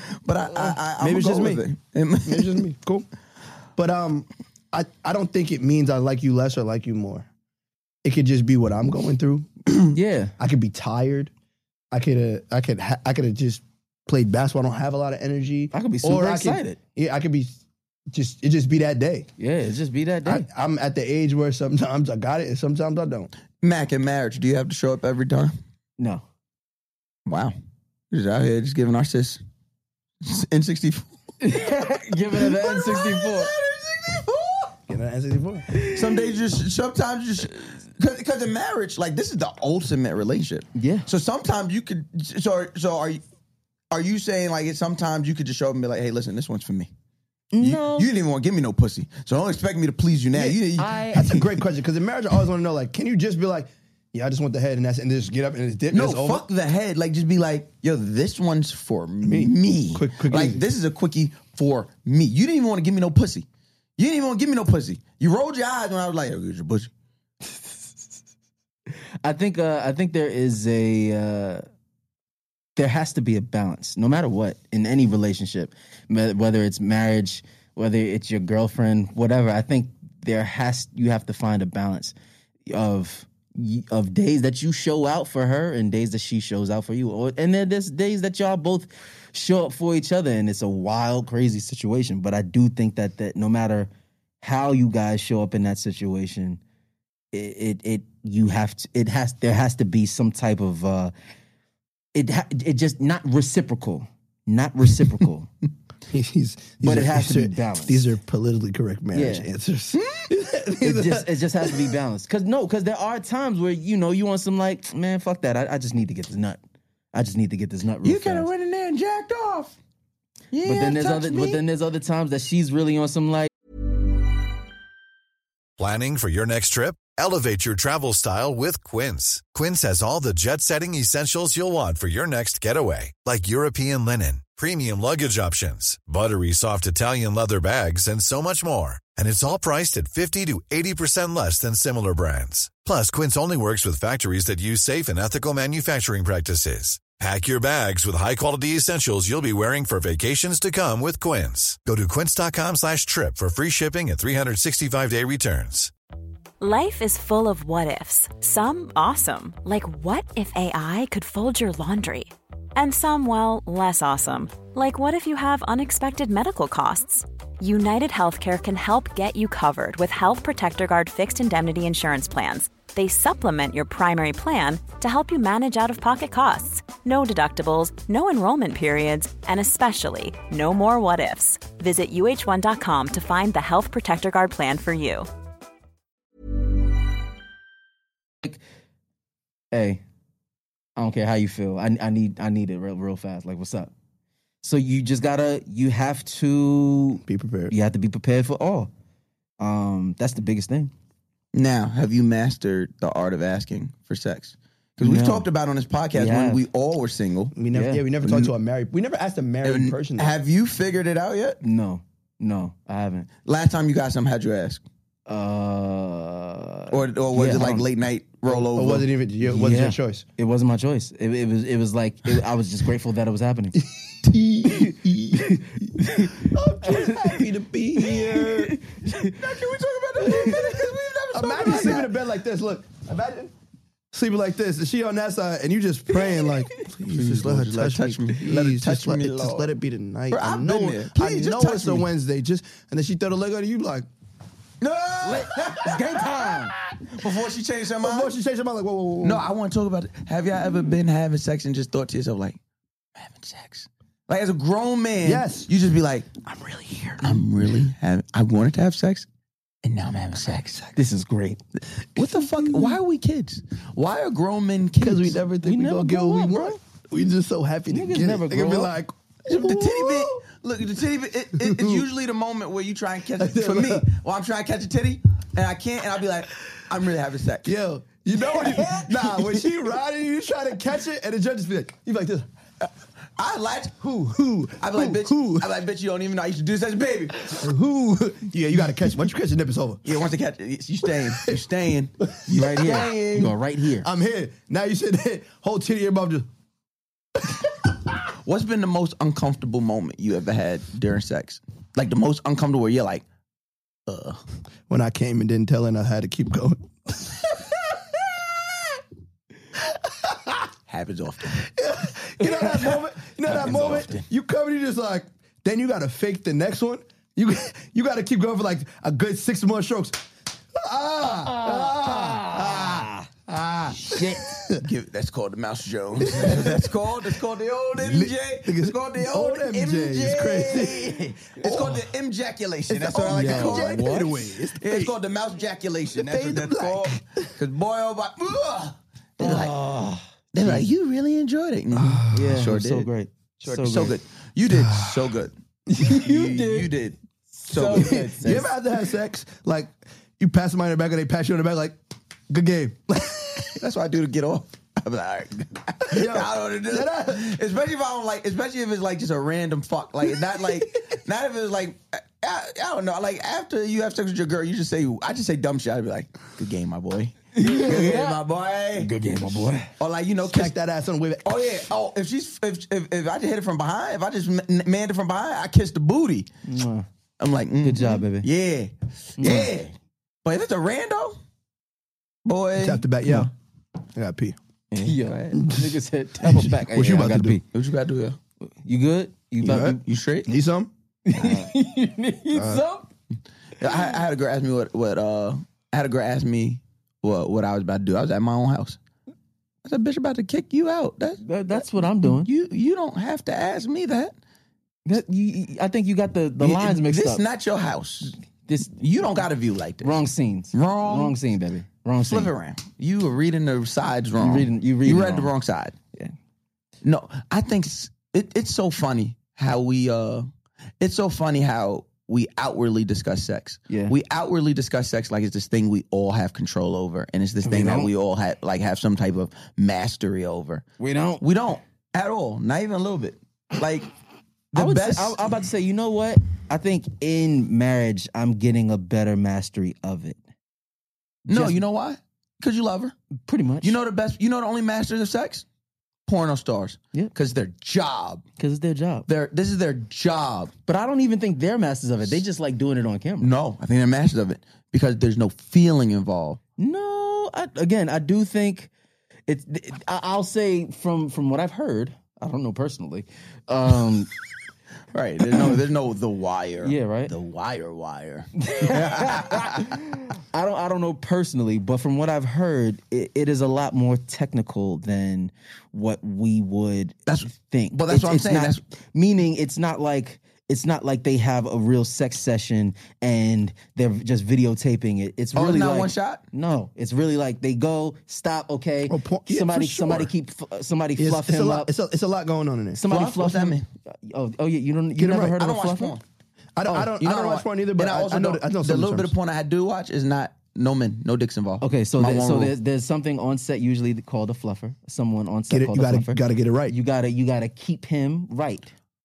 but I, I, I Maybe I'm it's gonna just go me. it's with It. just me. Cool. But um, I I don't think it means I like you less or like you more. It could just be what I'm going through. yeah I could be tired. I could uh, I could ha- I could have just played basketball. I don't have a lot of energy. I could be Or super I could- excited. yeah, I could be just it just be that day. yeah it just be that day I, I'm at the age where sometimes I got it and sometimes I don't. Mac in marriage, do you have to show up every time? no Wow, just out here just giving our sis in sixty four. give it an n64 Get an N64. Some days you just sometimes you just because in marriage like this is the ultimate relationship. Yeah. So sometimes you could so so are you are you saying like it's sometimes you could just show up and be like, hey, listen, this one's for me. You, no you didn't even want to give me no pussy, so don't expect me to please you now. You- you- I- That's a great question because in marriage, I always want to know like, can you just be like, yeah, I just want the head and that's and just get up and it's dip and no, it's over. fuck the head. Like just be like, yo, this one's for me. Quick, quick, like easy. this is a quickie for me. You didn't even want to give me no pussy. You didn't even want to give me no pussy. You rolled your eyes when I was like, "Yo, here's your pussy." I think uh, I think there is a uh, there has to be a balance, no matter what, in any relationship, me- whether it's marriage, whether it's your girlfriend, whatever. I think there has you have to find a balance of y- of days that you show out for her and days that she shows out for you, or and then there's days that y'all both show up for each other, and it's a wild, crazy situation. But I do think that that no matter how you guys show up in that situation it it, it you have to it has there has to be some type of uh it ha- it just not reciprocal not reciprocal He's, But it has to be these are- balanced. These are politically correct marriage Yeah. Hmm? answers. it just it just has to be balanced cuz no cuz there are times where you know you want some like man fuck that I, I just need to get this nut I just need to get this nut real You could have fast." went in there and jacked off. You but then there's other other. but then there's other times that she's really on some like Planning for your next trip? Elevate your travel style with Quince. Quince has all the jet setting essentials you'll want for your next getaway, like European linen, premium luggage options, buttery soft Italian leather bags, and so much more. And it's all priced at 50 to 80% less than similar brands. Plus, Quince only works with factories that use safe and ethical manufacturing practices. Pack your bags with high-quality essentials you'll be wearing for vacations to come with Quince. Go to quince.com slash trip for free shipping and 365-day returns. Life is full of what ifs. Some awesome, like what if AI could fold your laundry? And some, well, less awesome, like what if you have unexpected medical costs? United Healthcare can help get you covered with Health Protector Guard fixed indemnity insurance plans. They supplement your primary plan to help you manage out of pocket costs. No deductibles, no enrollment periods, and especially no more what ifs. Visit uh1.com to find the Health Protector Guard plan for you. hey, I don't care how you feel. I I need I need it real real fast. Like what's up? So you just gotta you have to Be prepared. you have to be prepared for all. Um, that's the biggest thing. Now, have you mastered the art of asking for sex? Because we've No. talked about on this podcast We when have. we all were single. We never, Yeah. yeah. we never talked to a married. We never asked a married And person. that. Have you figured it out yet? No, no, I haven't. Last time you got some, how'd you ask? Uh, Or or was Yeah, it I like don't- late night um, rollover? Or was it even? It wasn't Yeah. your choice. it wasn't my choice. It, it was it was like it, I was just grateful that it was happening. I'm just happy to be here. Can we talk about this? Imagine sleeping in bed like this. Look, imagine sleeping like this. And she on that side, and you just praying like, please, just let her Lord, just let her touch, touch me. me. Let her Please, touch just let me, it, Just Lord." let it be tonight. Bro, I I've know, been it- there. I Please, just know touch it's a me. Wednesday. Just and then she throw the leg on you like. No, it's game time. Before she changed her mind. Before she changed her mind, like whoa, whoa, whoa. whoa. No, I want to talk about it. Have y'all ever been having sex and just thought to yourself, like, I'm having sex? Like, as a grown man, Yes. you just be like, I'm really here. I'm really having, I wanted to have sex, and now I'm having sex. this is great. What the fuck? Why are we kids? Why are grown men kids? Because we never think we, never gonna get grow what up, we bro. want. We just so happy to Niggas get never it. They can grow be up. like, The titty bit. Look, the titty bit. It, it, it's usually the moment where you try and catch it. For me, well, I'm trying to catch a titty, and I can't, and I'll be like, I'm really having sex. Yo, you know when you nah when she riding you, you try to catch it, and the judge just be like, you be like this. I like who who. I be like, Who, bitch. who? I be like, bitch. You don't even know I used to do this as a baby. Who? Yeah, you gotta catch. it. Once you catch the nip, it's over. Yeah, once I catch it, you staying. You staying. You Right here, staying. you go right here. I'm here. Now you sit there, whole titty above just. What's been the most uncomfortable moment you ever had during sex? Like the most uncomfortable where you're like, uh. When I came and didn't tell her, and I had to keep going. Happens often. You know that moment. You know that moment. You come and you just like. Then you gotta fake the next one. You you gotta keep going for like a good six more strokes. Ah, ah, ah, ah. Shit. Give, that's called the Mouse Jones. that's called. That's called the old MJ. Niggas- It's called the old, old MJ. MJ is crazy. It's called Oh. the ejaculation. That's the what I like to old call MJ it. fadeaway. It's the Yeah, it's fade. called the mouse ejaculation. That's what fade to that's black. called. Because boy, oh my, ugh. they're like, they're like, you really enjoyed it. Mhm. Yeah, sure so did. great. Sure, So so, good. great. You did so good. you did. You did. So, good. You ever had to have sex? Like you pass somebody in the back and they pass you in the back like, good game. That's what I do to get off. I'm like, all right. Yo. I don't wanna do that. Especially if I don't like, especially if it's like just a random fuck. Like not like, not if it's like I, I don't know. Like after you have sex with your girl, you just say I just say dumb shit. I'd be like, "Good game, my boy. Good game, my boy. Good game, my boy." Or like you know, kiss Smack that ass on the way back. Oh yeah. Oh, if she's if if, if I just hit it from behind, if I just m- manned it from behind, I kiss the booty. Mwah. I'm like, mm, Good job, baby. Yeah, Mm. yeah. But if it's a rando, boy, Tap the back, yo. I got pee. Yo, nigga said, tap him back. What you about I gotta to do? pee. what you gotta do? Here? You good? You about alright? You straight? Need some? you something? I, I had a girl ask me what what uh I had a girl ask me what what I was about to do. I was at my own house. I said, "Bitch, about to kick you out." That, That- that's what I'm doing. you you don't have to ask me that. That- you- you- I think you got the, the lines mixed this up. not your house. this You don't got a view like this. wrong scenes. Wrong. Wrong scene, baby. Wrong scene. Flip it around. You were reading the sides wrong. reading- you reading You read the wrong. wrong side. Yeah. No, I think s- it, it's so funny how we uh, it's so funny how we outwardly discuss sex. Yeah. We outwardly discuss sex like it's this thing we all have control over, and it's this thing that don't. we all have like have some type of mastery over. We don't. We don't at all, not even a little bit. Like the I would best. say, I, I'm about to say, you know what? I think in marriage, I'm getting a better mastery of it. no, just- you know why? Because you love her. Pretty much. You know the best. You know the only masters of sex, porno stars. Yeah. Because their job. because it's their job. Their this is their job. But I don't even think they're masters of it. They just like doing it on camera. No, I think they're masters of it because there's no feeling involved. No, I, again, I do think it's. I, I'll say from from what I've heard. I don't know personally. Um, Right. There's no there's no the wire. Yeah, right. The wire wire. I don't. I don't know personally, but from what I've heard, it, it is a lot more technical than what we would That's- think. well, that's what I'm saying. not- That's- meaning it's not like it's not like they have a real sex session and they're just videotaping it. It's Oh, really not like, one shot? No, it's really like they go stop. Okay, Oh, por- yeah, somebody for sure. somebody keep f- somebody It's, fluff it's him a lot. up. It's a, it's a lot going on in there. somebody Fluff? fluff What's that him. mean? Oh, oh yeah. You don't. You Get it never right. heard I of don't a watch fluff? porn. I don't. I Oh, don't. You I don't watch porn either. But and I, also I know. don't- I know the some little bit of terms. porn I do watch is not no men, no dicks involved. Okay, so My there, one so rule. there's, there's something on set usually called a fluffer. Someone on set Get it, called you a gotta fluffer. gotta get it right. you gotta you gotta keep him right.